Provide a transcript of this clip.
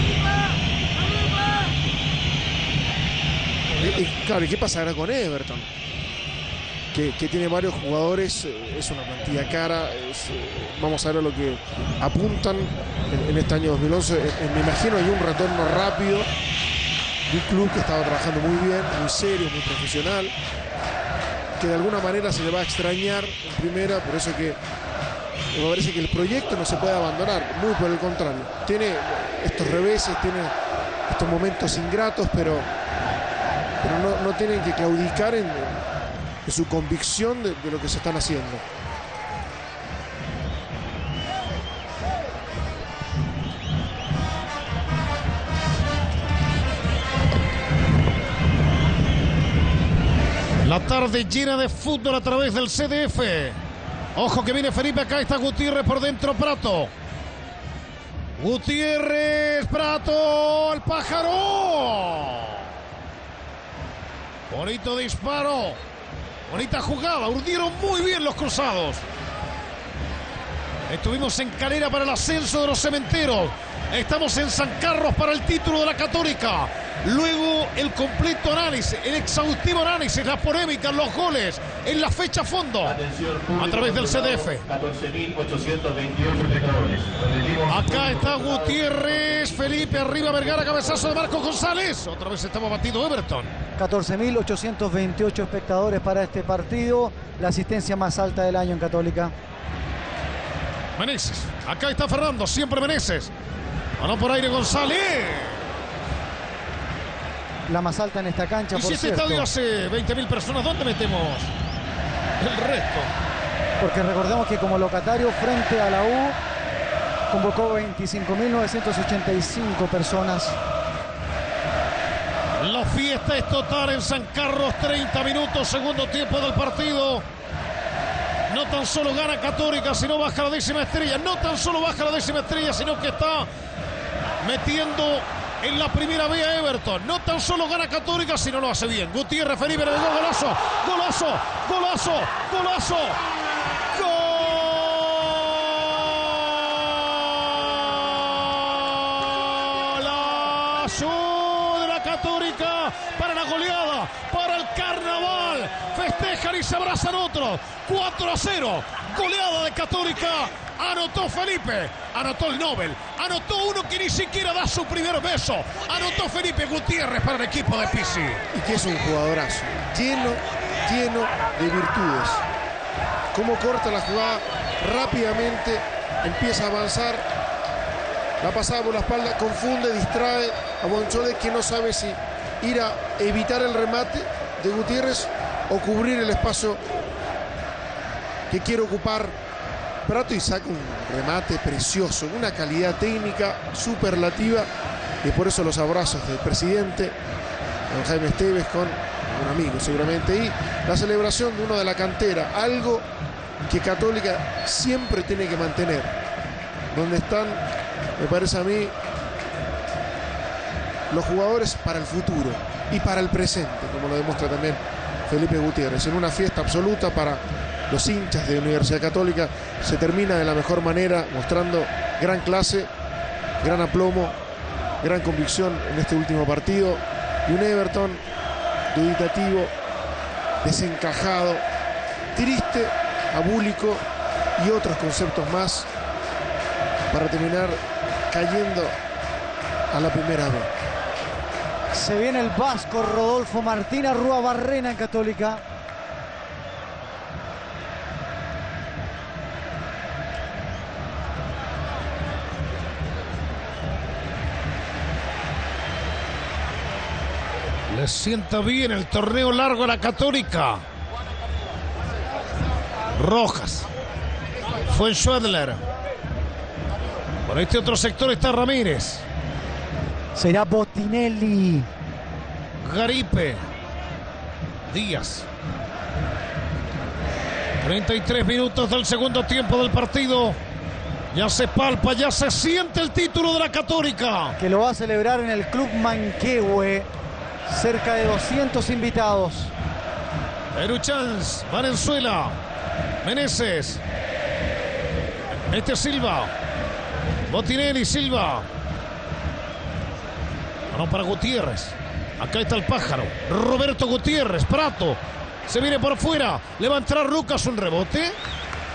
Y, y, claro, ¿y qué pasará con Everton? Que, tiene varios jugadores, eh, es una plantilla cara, eh, vamos a ver lo que apuntan en, este año 2011. Eh, eh, me imagino hay un retorno rápido de un club que estaba trabajando muy bien, muy serio, muy profesional, que de alguna manera se le va a extrañar en primera, por eso que me parece que el proyecto no se puede abandonar, muy por el contrario. Tiene estos reveses, tiene estos momentos ingratos, pero pero no, no tienen que claudicar en, su convicción de, de lo que se están haciendo. La tarde llena de fútbol a través del CDF. Ojo que viene Felipe, acá está Gutiérrez por dentro, Prato. Gutiérrez, Prato, el pájaro. Bonito disparo. Bonita jugada. Urdieron muy bien los cruzados. Estuvimos en Calera para el ascenso de los cementeros. Estamos en San Carlos para el título de la Católica. Luego el completo análisis, el exhaustivo análisis, las polémicas, los goles en la fecha fondo. A través del CDF. 14.828 espectadores. Acá está Gutiérrez, Felipe arriba, Vergara, cabezazo de Marcos González. Otra vez estamos batido Everton. 14.828 espectadores para este partido, la asistencia más alta del año en Católica. Meneses. Acá está Fernando, siempre Meneses. Ganó por aire González. La más alta en esta cancha, Y por si este estadio hace 20.000 personas, ¿dónde metemos el resto? Porque recordemos que como locatario frente a la U convocó 25.985 personas. La fiesta es total en San Carlos, 30 minutos, segundo tiempo del partido. No tan solo gana Católica, sino baja la décima estrella. No tan solo baja la décima estrella, sino que está metiendo en la primera vía a Everton. No tan solo gana Católica, sino lo hace bien. Gutiérrez, Felipe, le golazo, golazo, golazo, golazo. Golazo de la Católica para la goleada, para el carnaval. Festejan y se abrazan otros. 4 a 0. Goleada de Católica. Anotó Felipe. Anotó el Nobel. Anotó uno que ni siquiera da su primer beso. Anotó Felipe Gutiérrez para el equipo de Pisi. Y que es un jugadorazo, lleno, lleno de virtudes. Cómo corta la jugada rápidamente, empieza a avanzar, la pasada por la espalda, confunde, distrae a Bonchole que no sabe si ir a evitar el remate de Gutiérrez o cubrir el espacio que quiere ocupar Prato y saca un remate precioso, una calidad técnica superlativa y por eso los abrazos del presidente, don Jaime Esteves, con un amigo seguramente, y la celebración de uno de la cantera, algo que Católica siempre tiene que mantener, donde están, me parece a mí, los jugadores para el futuro y para el presente, como lo demuestra también Felipe Gutiérrez, en una fiesta absoluta para los hinchas de Universidad Católica, se termina de la mejor manera, mostrando gran clase, gran aplomo, gran convicción en este último partido, y un Everton duditativo, desencajado, triste, abúlico y otros conceptos más para terminar cayendo a la primera vez. Se viene el vasco Rodolfo Martina Rúa Barrena en Católica. Le sienta bien el torneo largo a la Católica. Rojas. Fue Schwadler. Por este otro sector está Ramírez. Será Botinelli. Garipe. Díaz. 33 minutos del segundo tiempo del partido. Ya se palpa, ya se siente el título de la Católica. Que lo va a celebrar en el Club Manquehue. Cerca de 200 invitados. Eruchans, Valenzuela, Meneses. Este Silva. Botinelli, Silva. Balón para Gutiérrez. Acá está el pájaro. Roberto Gutiérrez, Prato. Se viene por fuera. Le va a entrar Lucas un rebote.